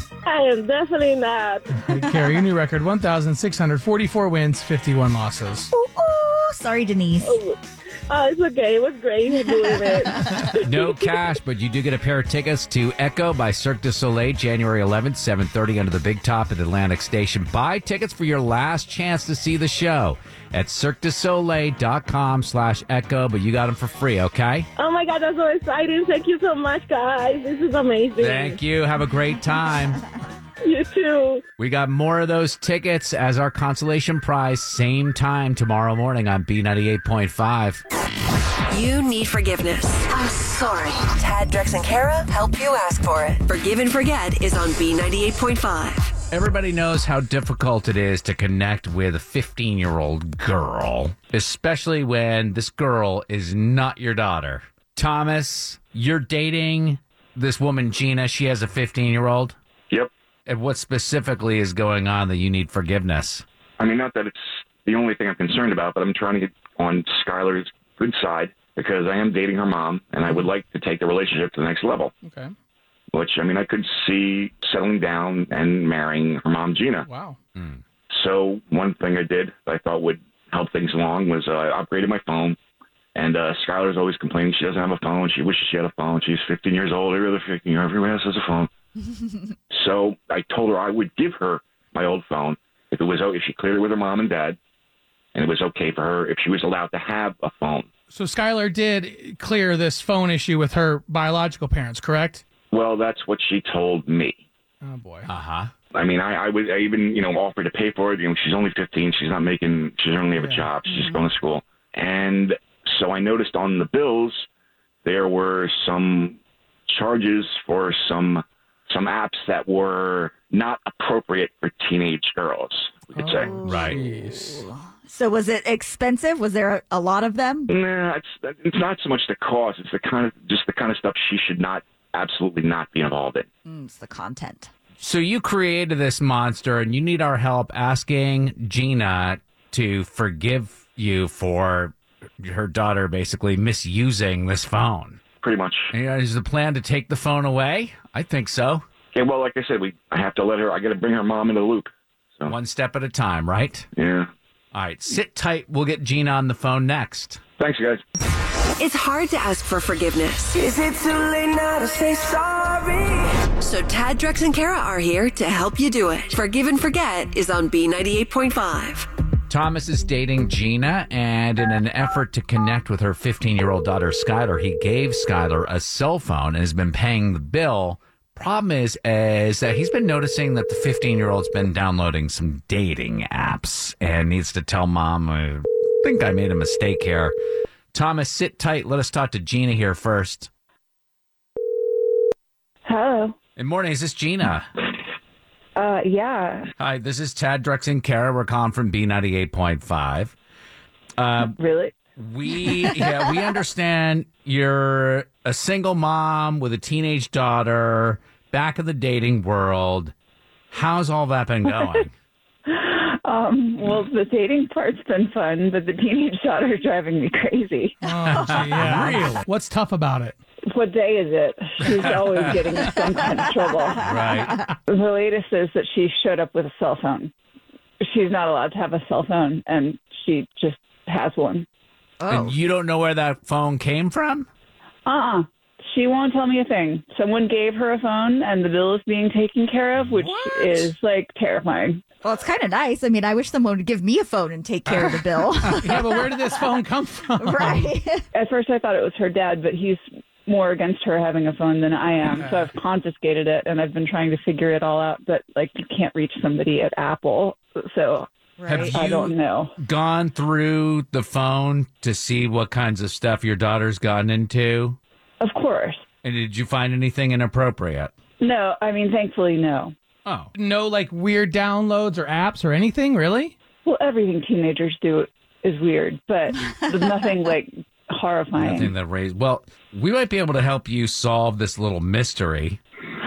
I am definitely not. Kara, your new record: one thousand six hundred forty-four wins, fifty-one losses. Oh, sorry, Denise. Oh, it's okay. It was great doing it. No cash, but you do get a pair of tickets to Echo by Cirque du Soleil, January 11th, 7:30 under the Big Top at Atlantic Station. Buy tickets for your last chance to see the show at cirquedusoleil.com slash echo, but you got them for free, okay? Oh my god, that's so exciting. Thank you so much, guys. This is amazing. Thank you. Have a great time. You too. We got more of those tickets as our consolation prize, same time tomorrow morning on B98.5. You need forgiveness. I'm sorry. Tad, Drex, and Kara help you ask for it. Forgive and Forget is on B98.5. Everybody knows how difficult it is to connect with a 15 year old girl, especially when this girl is not your daughter. Thomas, you're dating this woman, Gina. She has a 15 year old. Yep. And what specifically is going on that you need forgiveness? I mean, not that it's the only thing I'm concerned about, but I'm trying to get on Skylar's good side because I am dating her mom, and I would like to take the relationship to the next level. Okay. Which I mean, I could see settling down and marrying her mom, Gina. Wow. So one thing I did that I thought would help things along was uh, I upgraded my phone. And uh, Skylar's always complaining she doesn't have a phone. She wishes she had a phone. She's 15 years old. Every other 15 year old, everyone else has a phone. So I told her I would give her my old phone if it was o- if she cleared it with her mom and dad, and it was okay for her if she was allowed to have a phone. So Skylar did clear this phone issue with her biological parents, correct? Well, that's what she told me. Oh boy. Uh huh. I mean, I, I was I even you know offered to pay for it. You know, she's only 15. She's not making. She doesn't really have a job. She's just Mm-hmm. going to school. And so I noticed on the bills there were some charges for some some apps that were not appropriate for teenage girls. We could Oh, say. Right. So was it expensive? Was there a lot of them? Nah, it's it's not so much the cause. It's the kind of just the kind of stuff she should not absolutely not be involved in. Mm, it's the content. So you created this monster, and you need our help asking Gina to forgive you for her daughter basically misusing this phone. Pretty much. Yeah, is the plan to take the phone away? I think so. Yeah, well, like I said, we I have to let her. I got to bring her mom into the loop. One step at a time, right? Yeah. All right, sit tight. We'll get Gina on the phone next. Thanks, guys. It's hard to ask for forgiveness. Is it too late now to say sorry? So Tad, Drex, and Kara are here to help you do it. Forgive and Forget is on B98.5. Thomas is dating Gina, and in an effort to connect with her 15 year old daughter, Skylar, he gave Skylar a cell phone and has been paying the bill. Problem is, is that he's been noticing that the 15 year old's been downloading some dating apps and needs to tell mom, I think I made a mistake here. Thomas, sit tight. Let us talk to Gina here first. Hello. Good morning. Is this Gina? Uh, yeah. Hi, this is Tad Drex and Kara. We're calling from B98.5. Uh, really? We yeah, we understand you're a single mom with a teenage daughter, back in the dating world. How's all that been Oh. going? Um, well, the dating part's been fun, but the teenage daughter's driving me crazy. Oh, gee, yeah. Really? What's tough about it? What day is it? She's always getting in some kind of trouble. Right. The latest is that she showed up with a cell phone. She's not allowed to have a cell phone, and she just has one. And you don't know where that phone came from? Uh uh She won't tell me a thing. Someone gave her a phone, and the bill is being taken care of, which is like terrifying. Well, it's kind of nice. I mean, I wish someone would give me a phone and take care of the bill. yeah, but where did this phone come from? Right. Um, At first, I thought it was her dad, but he's more against her having a phone than I am. So I've confiscated it, and I've been trying to figure it all out. But like, you can't reach somebody at Apple, so Have I you- don't know. Gone through the phone to see what kinds of stuff your daughter's gotten into? Of course. And did you find anything inappropriate? No, I mean, thankfully, no. Oh. No, like weird downloads or apps or anything, really? Well, everything teenagers do is weird, but nothing like horrifying. Nothing that raised. Well, we might be able to help you solve this little mystery